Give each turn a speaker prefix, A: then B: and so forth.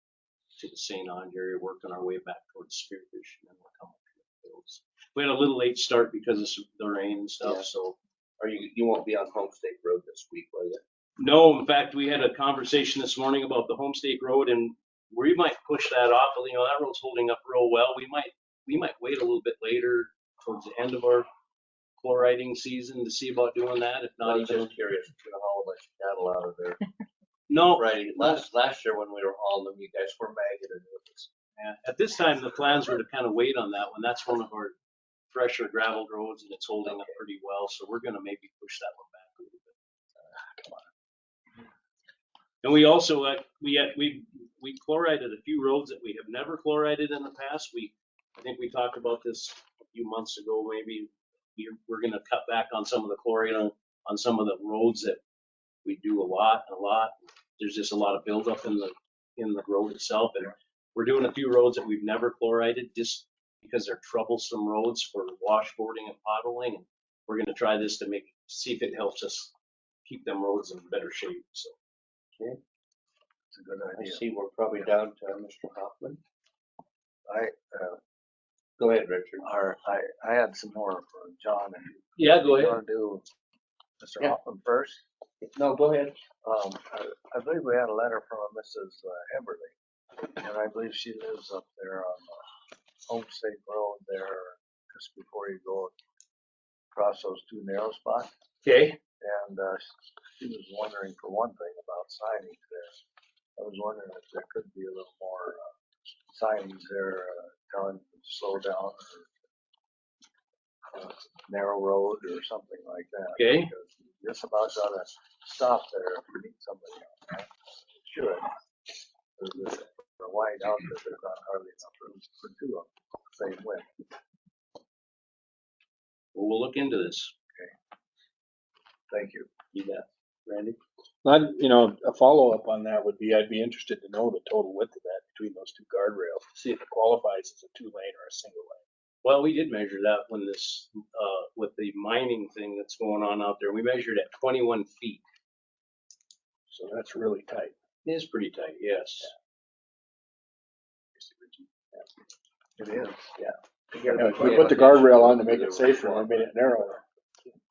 A: to the St. Ange area, working our way back towards Spearfish, and then we'll come up to the fields. We had a little late start because of some- the rain and
B: Yeah.
A: stuff, so
B: Or you, you won't be on Homestead Road this week, will you?
A: No, in fact, we had a conversation this morning about the Homestake Road and we might push that off. You know, that road's holding up real well. We might, we might wait a little bit later towards the end of our chloriding season to see about doing that, if not
B: I'm
A: even.
B: just curious, if you're gonna haul a bunch of cattle out of there.
A: No,
B: Right, last, last year when we were hauling them, you guys were maggoted with us.
A: yeah. at this time, the plans were to kind of wait on that one. That's one of our fresher gravel roads and it's holding up pretty well. So we're gonna maybe push that one back a little bit. And we also, uh, we, had- we, we chlorided a few roads that we have never chlorided in the past. We, I think we talked about this a few months ago, maybe. We're, we're gonna cut back on some of the chlorine on, on some of the roads that we do a lot, a lot. There's just a lot of buildup in the, in the road itself. And we're doing a few roads that we've never chlorided just because they're troublesome roads for washboarding and puddling. And We're gonna try this to make, see if it helps us keep them roads in better shape, so.
B: It's a good idea. I see we're probably down to Mr. Hoffman.
C: I, uh,
B: Go ahead, Richard.
C: or I, I had some more for John. and
A: Yeah, go
C: You
A: ahead.
C: wanna do Mr.
B: Yeah.
C: Hoffman first?
B: No, go ahead.
C: Um, I, I believe we had a letter from a Mrs. Heberly, and I believe she lives up there on uh, Home State Road there, just before you go across those two narrow spots.
A: Okay.
C: And, uh, she was wondering for one thing about signings there. I was wondering if there could be a little more, uh, signings there, uh, telling them to slow down or uh, narrow road or something like that.
A: Okay.
C: because you Just about gotta stop there if you meet somebody else, right? Sure. They're wide out, but there's not hardly enough room for two of them, same way.
A: Well, we'll look into this.
C: Thank you.
A: You bet. Randy?
D: Not, you know, a follow-up on that would be, I'd be interested to know the total width of that between those two guardrails, see if it qualifies as a two-lane or a single lane.
A: Well, we did measure that when this, uh, with the mining thing that's going on out there. We measured at twenty-one feet.
D: So that's really tight.
A: It is pretty tight, yes.
C: It is.
B: You gotta
D: Yeah,
B: be
D: We
B: quick.
D: put the guardrail on to make it safer, we made it narrower.